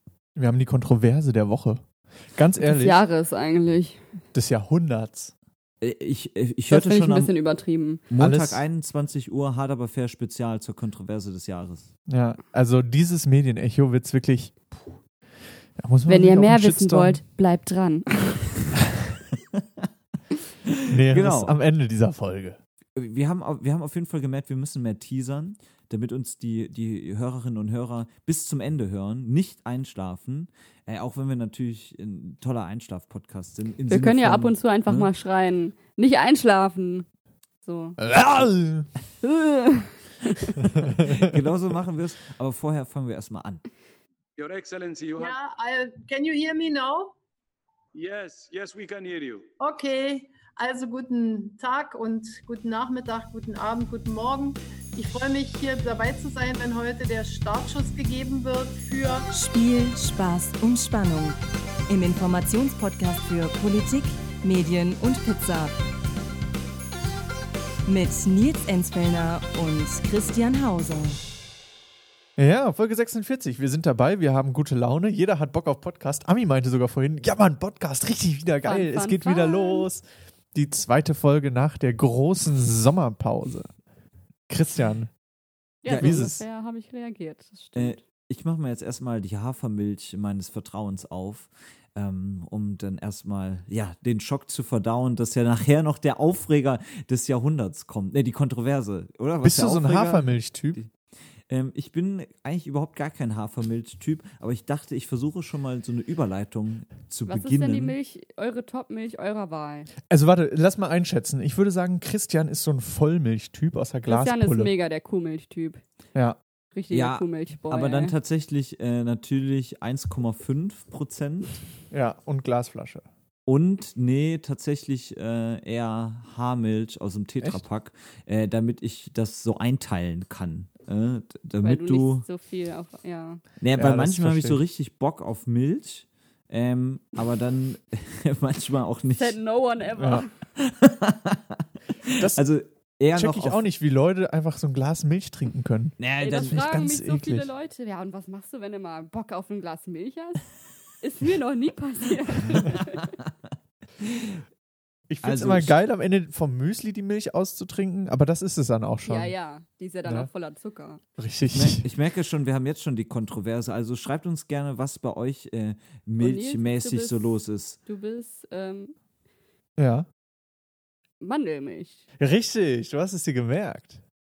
Wir haben die Kontroverse der Woche. Ganz ehrlich. Des Jahres eigentlich. Des Jahrhunderts. Äh, Ich, äh, ich Das hörte ich schon ein am bisschen übertrieben. Montag Alles- 21 Uhr hart aber fair Spezial zur Kontroverse des Jahres. Ja, also dieses Medienecho wird's wirklich. Puh, da muss man Wenn ihr mehr wissen wollt, bleibt dran. näheres Genau. am Ende dieser Folge. Wir haben, wir haben auf jeden Fall gemerkt, wir müssen mehr teasern, damit uns die, die Hörerinnen und Hörer bis zum Ende hören, nicht einschlafen. Äh, auch wenn wir natürlich ein toller Einschlaf-Podcast sind. Wir Sinne können ja von, ab und zu einfach ne? mal schreien. Nicht einschlafen. So. Genauso machen wir es, aber vorher fangen wir erstmal an. Your Excellency, you have. Yeah, I, can you hear me now? Yes, yes, we can hear you. Okay, also guten Tag und guten Nachmittag, guten Abend, guten Morgen. Ich freue mich, hier dabei zu sein, wenn heute der Startschuss gegeben wird für Spiel, Spaß und Spannung. Im Informationspodcast für Politik, Medien und Pizza. Mit Nils Enzfellner und Christian Hauser. Ja, Folge 46. Wir sind dabei, wir haben gute Laune. Jeder hat Bock auf Podcast. Ami meinte sogar vorhin, ja Mann, Podcast, richtig wieder geil. Fun, es fun, geht wieder fun. los. Die zweite Folge nach der großen Sommerpause. Christian, Ja, wie so ist es? ungefähr habe ich reagiert. Das Äh, stimmt. ich mache mir jetzt erstmal die Hafermilch meines Vertrauens auf, ähm, um dann erstmal ja, den Schock zu verdauen, dass ja nachher noch der Aufreger des Jahrhunderts kommt. Ne, die Kontroverse, oder? Was bist du so ein Hafermilchtyp? Ähm, ich bin eigentlich überhaupt gar kein Hafermilch-Typ, aber ich dachte, ich versuche schon mal so eine Überleitung zu Was ist beginnen. denn die Milch, eure Top-Milch eurer Wahl? Also warte, lass mal einschätzen. Ich würde sagen, Christian ist so ein Vollmilchtyp aus der Christian ist Glaspulle. mega der Kuhmilch-Typ. Ja. Richtiger Ja, Kuhmilchboy. aber dann tatsächlich äh, natürlich 1,5 Prozent. Ja, und Glasflasche. Und nee, tatsächlich äh, eher Haarmilch aus dem Tetrapack, äh, damit ich das so einteilen kann. Äh, d- Weil damit du, du. nicht so viel auf. Ja. nee, Ja, weil das manchmal habe ich so richtig Bock auf Milch, ähm, aber dann manchmal auch nicht. Said no one ever. Ja. Das Also eher check noch ich auf, auch nicht, wie Leute einfach so ein Glas Milch trinken können. Nee, Ey, das finde ich fragen ganz mich so viele eklig. Leute. Ja, und was machst du, wenn du mal Bock auf ein Glas Milch hast? Ist mir noch nie passiert. Ich finde es Also immer geil, am Ende vom Müsli die Milch auszutrinken, aber das ist es dann auch schon. ja, ja. Die ist ja dann Ne? auch voller Zucker. Richtig. Ich mer- Ich merke schon, wir haben jetzt schon die Kontroverse. Also schreibt uns gerne, was bei euch äh, milchmäßig so los ist. Du bist ähm, Ja. Mandelmilch. Richtig, du hast es dir gemerkt.